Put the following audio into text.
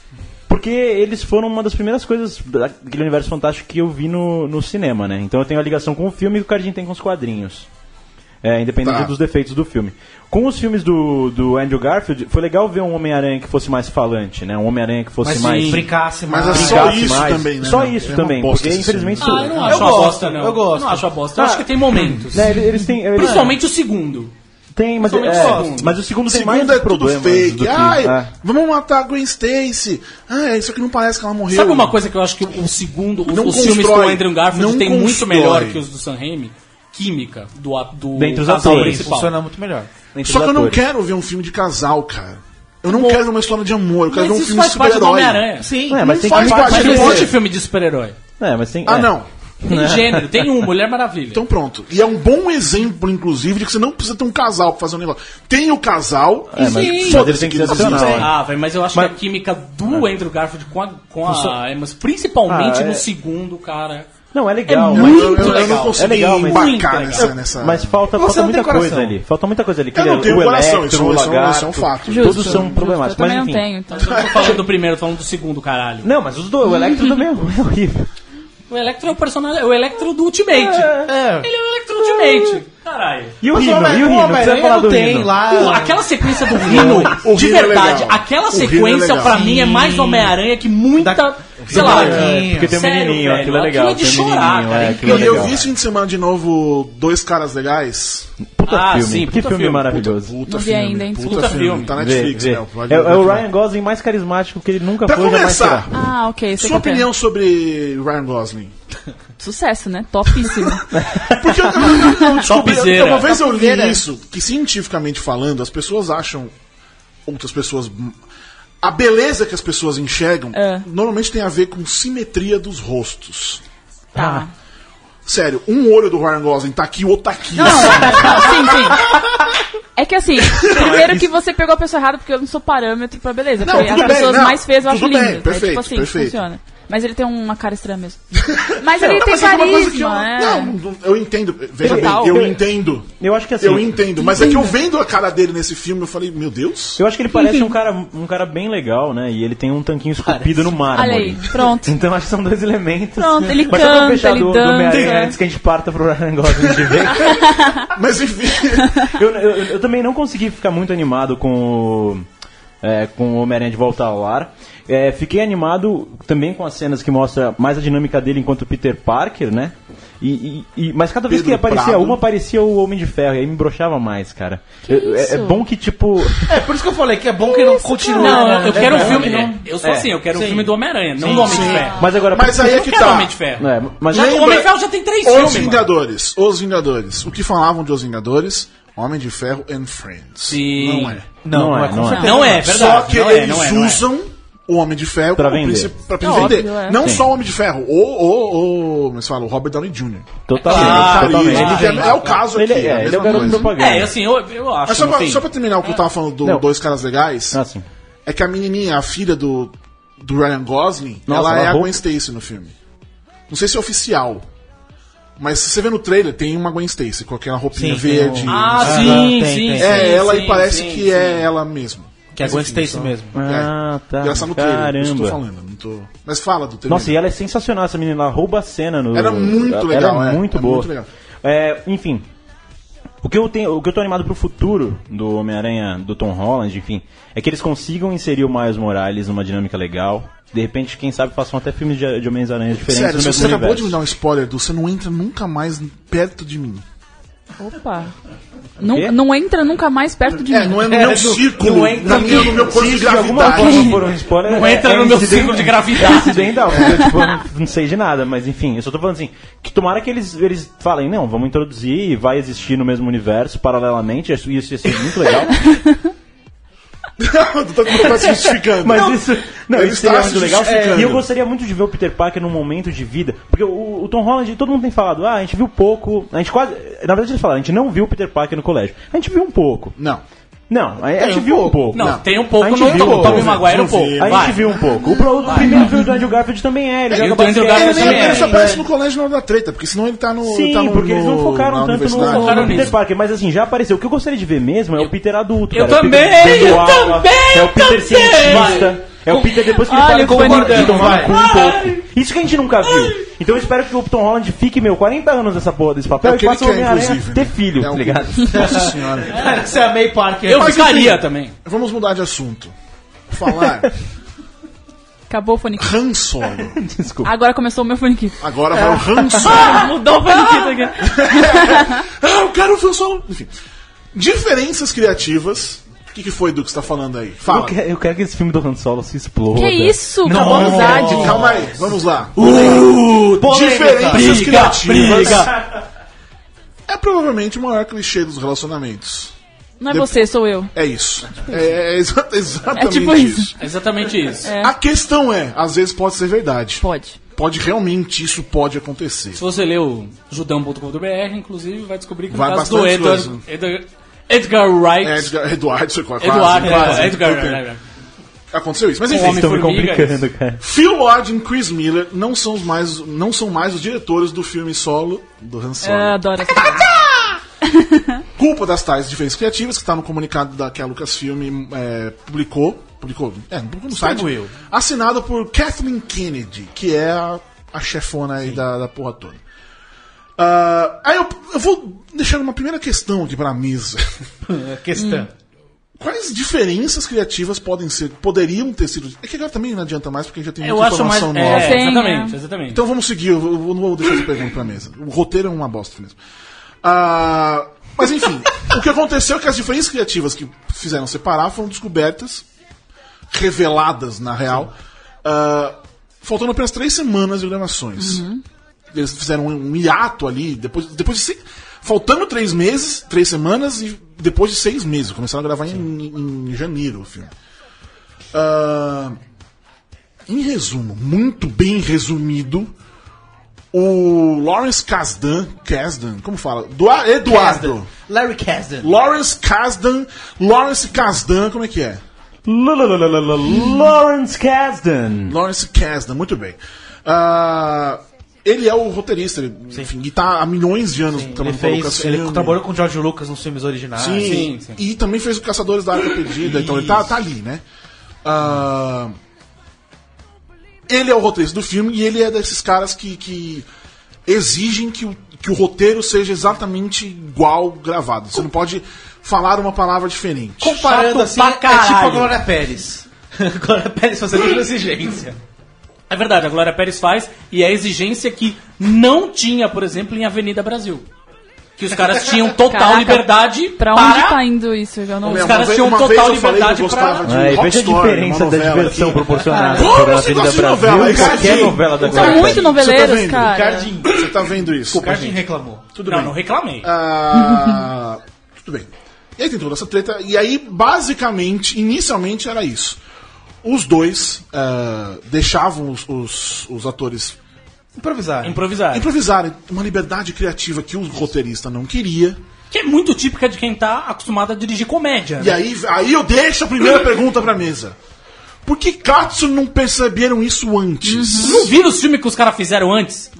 Porque eles foram uma das primeiras coisas daquele universo fantástico que eu vi no, no cinema, né? Então eu tenho a ligação com o filme e o Cardinho tem com os quadrinhos. É, independente Tá. dos defeitos do filme. Com os filmes do, do Andrew Garfield, foi legal ver um Homem-Aranha que fosse mais falante, né? Um Homem-Aranha que fosse Mas mais. sim, brincasse Mas mais. é só isso mais. também, né? Só isso É também, porque infelizmente. Ah, eu não Eu acho uma gosto, bosta, não. eu gosto. não acho uma bosta. Eu acho que tem momentos. Né, eles têm. Eles, Principalmente o segundo. tem, mas, é, o segundo. mas o segundo O tem mais segundo é tudo problemas fake. do que- Ai, é. vamos matar a Gwen Stacy. Ah, isso aqui não parece que ela morreu. Sabe uma coisa que eu acho que o segundo, os, Não os filmes com o constrói. Andrew Garfield tem muito constrói. melhor que os do Sam Raimi? Química do, do Dentre os casal atores. principal. Funciona muito melhor. Só que eu não quero ver um filme de casal, cara. Eu não quero ver uma história de amor, eu quero ver um filme de faz parte do super-herói. Homem-Aranha. Sim. É, mas tem faz que parte Mas Quer não dizer- pode filme de super-herói. É, mas tem. Ah, é. não. Tem gênero, tem um, Mulher Maravilha. Então pronto. E é um bom exemplo, inclusive, de que você não precisa ter um casal pra fazer um negócio. Tem o casal, É, mas, Sim. mas ele tem que que ser né? Ah, velho, mas eu acho Mas- que a química do Andrew Garfield com a, com a Emma, principalmente Ah, é. no segundo, cara. Não, é legal. É mas- muito eu, eu, eu legal. não consegui É legal, mas- embarcar nessa, nessa... Mas falta, Você falta não muita coração. coisa ali. Falta muita coisa ali. Eu não tenho o coração, Electro, isso, é um- Lagarto, isso é um fato. Justo, Todos são justo. problemáticos. Eu também Mas não enfim. tenho, então. Eu não tô falando do primeiro, tô falando do segundo, caralho. Não, mas os dois, o Electro também é horrível. O Electro é o personagem, é o Electro do Ultimate. É. Ele é o Electro Ultimate. Caralho. E o Mas Rino, e o Rino, precisa falar não do tem Rino. lá. Pô, aquela sequência do Rino, de é verdade, aquela é sequência pra mim é mais. Homem-Aranha que muita. Da- sei lá. bonequinho. Porque tem um sério, menininho, velho, aquilo é legal. Aquilo é de tem chorar, menininho, cara. é, é aquilo é E eu legal. vi esse fim de semana de novo Dois Caras Legais. Puta Ah, filme, sim, que puta filme filme. maravilhoso. Puta vi filme. ainda, hein? puta, Puta filme. filme. Tá na Vê, Netflix, vê. né? Pode- É, é o. Ryan Gosling mais carismático que ele nunca Pra foi jamais começar. Ah, ok. sei sua que é. opinião sobre Ryan Gosling. Sucesso, né? Topíssimo. Porque eu, eu, eu descobri, Topzera. uma vez eu li isso, que cientificamente falando, as pessoas acham, outras pessoas, a beleza que as pessoas enxergam, É. normalmente tem a ver com simetria dos rostos. Tá. Sério, um olho do Ryan Gosling tá aqui, o outro tá aqui. Não, não, sim, sim. É que assim, primeiro que você pegou a pessoa errada porque eu não sou parâmetro pra beleza. Não, porque tudo as bem, pessoas não, mais feias eu acho tudo bem, lindas. é perfeito, tipo assim, perfeito. funciona. Mas ele tem uma cara estranha mesmo. Mas ele tem Mas é que eu, carisma, é. não, não, eu entendo, veja Total. bem, eu entendo. Eu acho que assim. Eu entendo, mas é que eu vendo a cara dele nesse filme, eu falei, meu Deus. Eu acho que ele parece um cara, um cara bem legal, né? E ele tem um tanquinho esculpido no mármore. Olha aí, pronto. Então acho que são dois elementos. Pronto, ele Mas canta, fechar ele do, do dança. Homem-Aranha antes que a gente parta pro Gosling de vez. Mas enfim, eu, eu, eu também não consegui ficar muito animado com o, é, com o Homem-Aranha de volta ao lar. É, fiquei animado também com as cenas que mostra mais a dinâmica dele enquanto Peter Parker, né? E, e- e- mas cada vez Pedro que aparecia Prado. uma, aparecia o Homem de Ferro, e aí me broxava mais, cara. Que Eu- é, é isso? bom que, tipo. É, por isso que eu falei que é bom que não continue. Não, né? eu, eu quero um É, filme. que não- é, eu sou É. assim, eu quero um Sim. filme do Homem-Aranha, não do Homem de sim. Ferro. Mas agora. mas aí é que tá. Homem de Ferro. É, mas Já, o Lembra- Homem de Ferro já tem três Os filmes. mano. Vingadores, Os Vingadores. O que falavam de Os Vingadores? Homem de Ferro and Friends. Sim. Não é. Não, Não não é, é, não é. certeza. Não é, verdade. Só que não é, eles não é, não é. usam o Homem de Ferro Pra como vender. pra É vender. óbvio, é. Não só o Homem de Ferro, o, o, fala, o Robert Downey Jr. Totalmente. Ah, totalmente. Ele ah, é, é o caso Ele, aqui. é, a ele é o garoto coisa. propaganda. É, assim, eu, eu acho. Mas só pra, só pra terminar o que eu tava falando do Não. Dois Caras Legais, Ah, é que a menininha, a filha do, do Ryan Gosling, Nossa, ela ela é a Gwen Stacy no filme. Não sei se é oficial. Mas se você vê no trailer, tem uma Gwen Stacy com aquela roupinha Sim, verde. um- Ah, Ah, sim, tem, sim, é ela sim, e parece sim, que sim. é ela mesmo. Que é a Mas Gwen enfim, Stacy só- mesmo. Ah, tá. E ela está no trailer, por isso que eu tô Caramba. falando. Não tô... Mas fala do trailer. Nossa, e ela é sensacional, essa menina. Ela rouba a cena no. Era muito ela, legal, Ela é é. muito É boa. muito legal. É, enfim. O que, eu tenho, o que eu tô animado pro futuro do Homem-Aranha, do Tom Holland, enfim, é que eles consigam inserir o Miles Morales numa dinâmica legal. De repente, quem sabe, façam até filmes de, de Homens-Aranhas diferentes Sério, no se mesmo você acabou de universo. me dar um spoiler do você não entra nunca mais perto de mim. Opa. Não, não entra nunca mais perto de É, mim. não é no meu círculo, não entra no meu corpo de gravidade. um spoiler, Não é- entra é no meu círculo de É gravidade. incidental, porque eu, tipo, eu não sei de nada, mas enfim, eu só tô falando assim, que tomara que eles, eles falem, não, vamos introduzir e vai existir no mesmo universo, paralelamente, isso ia ser muito legal. Não, tô, tô se justificando. Mas isso, não, Ele isso seria muito legal. justificando. E eu gostaria muito de ver o Peter Parker num momento de vida. Porque o, o Tom Holland, todo mundo tem falado, ah, a gente viu pouco. A gente quase. Na verdade, eles falaram, a gente não viu o Peter Parker no colégio. A gente viu um pouco. Não. Não, a, gente um viu um pouco. pouco. Não, Não. tem um pouco no viu um pouco. Maguire, um pouco. vi. A Vai. gente viu um pouco. O, pro- o primeiro filme do Andrew Garfield também é. Ele É, joga o do Andrew basquete. Garfield Ele, também ele é. só aparece no colégio na hora da treta, porque senão ele tá no. Sim, tá no, porque eles não focaram tanto no, universidade. no Focaram Peter. Parker, mas assim, já apareceu. O que eu gostaria de ver mesmo é o Peter adulto. eu. É também, eu também, É o eu Peter também. cientista. É o Peter depois que ele Olha, para o concordando, tomar vai. um pouco. Isso que a gente nunca viu. Então eu espero que o Tom Holland fique, meu, 40 anos nessa porra desse papel É e faça o Homem-Aranha ter né? filho, É tá ligado? Nossa senhora. Você é a May Parker. Eu Mas, ficaria enfim. também. Vamos mudar de assunto. Falar Acabou o foniquito. Han Solo. Desculpa. Agora começou o meu foniquito. Agora vai o Han Solo. Ah, mudou o foniquito aqui. ah, eu quero o Han Solo. Enfim. Diferenças criativas. O que, que foi, Du, que você tá falando aí? Eu Fala. quero, eu quero que esse filme do Han Solo se exploda. Que isso? Não, Acabou a amizade. Calma aí, vamos lá. Polêmica. Diferenças Briga, criativas. briga. É provavelmente o maior clichê dos relacionamentos. Não é você, sou eu. É isso. É, é exa- exatamente É tipo isso. isso. É exatamente isso. A questão é, às vezes pode ser verdade. Pode. Pode realmente, isso pode acontecer. Se você ler o judão.com.br, inclusive, vai descobrir que no Vai caso do bastante Edward, coisa. Edgar, Wright. É, Edgar, Eduardo, você quase. Eduardo, quase, é, Edgar, Tudo bem. é, é. Aconteceu isso. Mas enfim, Estão me complicando, cara. Phil Lord e Chris Miller não são, os mais, não são mais os diretores do filme solo do Han Solo. Eu adoro essa. Culpa das tais diferenças criativas, que está no comunicado da, que a Lucasfilm é, publicou. Publicou? É, publicou no site. Distribuiu. Assinado por Kathleen Kennedy, que é a, a chefona aí da, da porra toda. Ah, aí eu, eu vou deixar uma primeira questão aqui pra mesa. Questão. Quais diferenças criativas podem ser, poderiam ter sido. É que agora também não adianta mais porque já tem Eu muita acho mais. informação É, nova. Sim, exatamente, é. exatamente. Então vamos seguir, eu, eu não vou deixar essa pergunta pra mesa. O roteiro é uma bosta mesmo. Ah, mas enfim, o que aconteceu é que as diferenças criativas que fizeram separar foram descobertas, reveladas na real, ah, faltando apenas três semanas de gravações. Eles fizeram um, um hiato ali, depois, depois de se- faltando três meses, três semanas e depois de seis meses. Começaram a gravar em, em janeiro o filme. Ah, em resumo, muito bem resumido, o Lawrence Kasdan, Kasdan, como fala? Dua- Eduardo. Larry Kasdan. Lawrence Kasdan, Lawrence Kasdan, como é que é? Lawrence Kasdan. Lawrence Kasdan, muito bem. Ah, ele é o roteirista, ele, enfim, e tá há milhões de anos Ele, trabalhando com o fez, Lucas ele Filme. trabalhou com o George Lucas nos filmes originais. Sim, sim, sim. e também fez o Caçadores da Arca Perdida, então ele tá, tá ali, né? Ah, ele é o roteirista do filme e ele é desses caras que, que exigem que o, que o roteiro seja exatamente igual gravado. Você não pode falar uma palavra diferente. Comparando Chato assim, pra é tipo a Glória Pérez. Glória Pérez fazendo exigência. É verdade, a Glória Pérez faz e é a exigência que não tinha, por exemplo, em Avenida Brasil. Que os caras tinham total Caraca, liberdade Pra para... onde tá indo isso? Eu não Os caras vez- tinham total liberdade pra- de É, veja a diferença da diversão aqui. proporcionada Como por Avenida Brasil novela? e qualquer novela da São Glória muito Pérez. noveleiros, Você tá cara. Cardinho. Você tá vendo isso? O Cardinho reclamou. Tudo não, bem. não reclamei. Ah, tudo bem. E aí tem toda essa treta. E aí, basicamente, inicialmente era isso. Os dois ah, deixavam os, os, os atores Improvisar. Improvisar. improvisarem uma liberdade criativa que o roteirista não queria. Que é muito típica de quem tá acostumado a dirigir comédia. E né? aí, aí eu deixo a primeira pergunta pra mesa. Por que Katsu não perceberam isso antes? Não viram os filmes que os caras fizeram antes?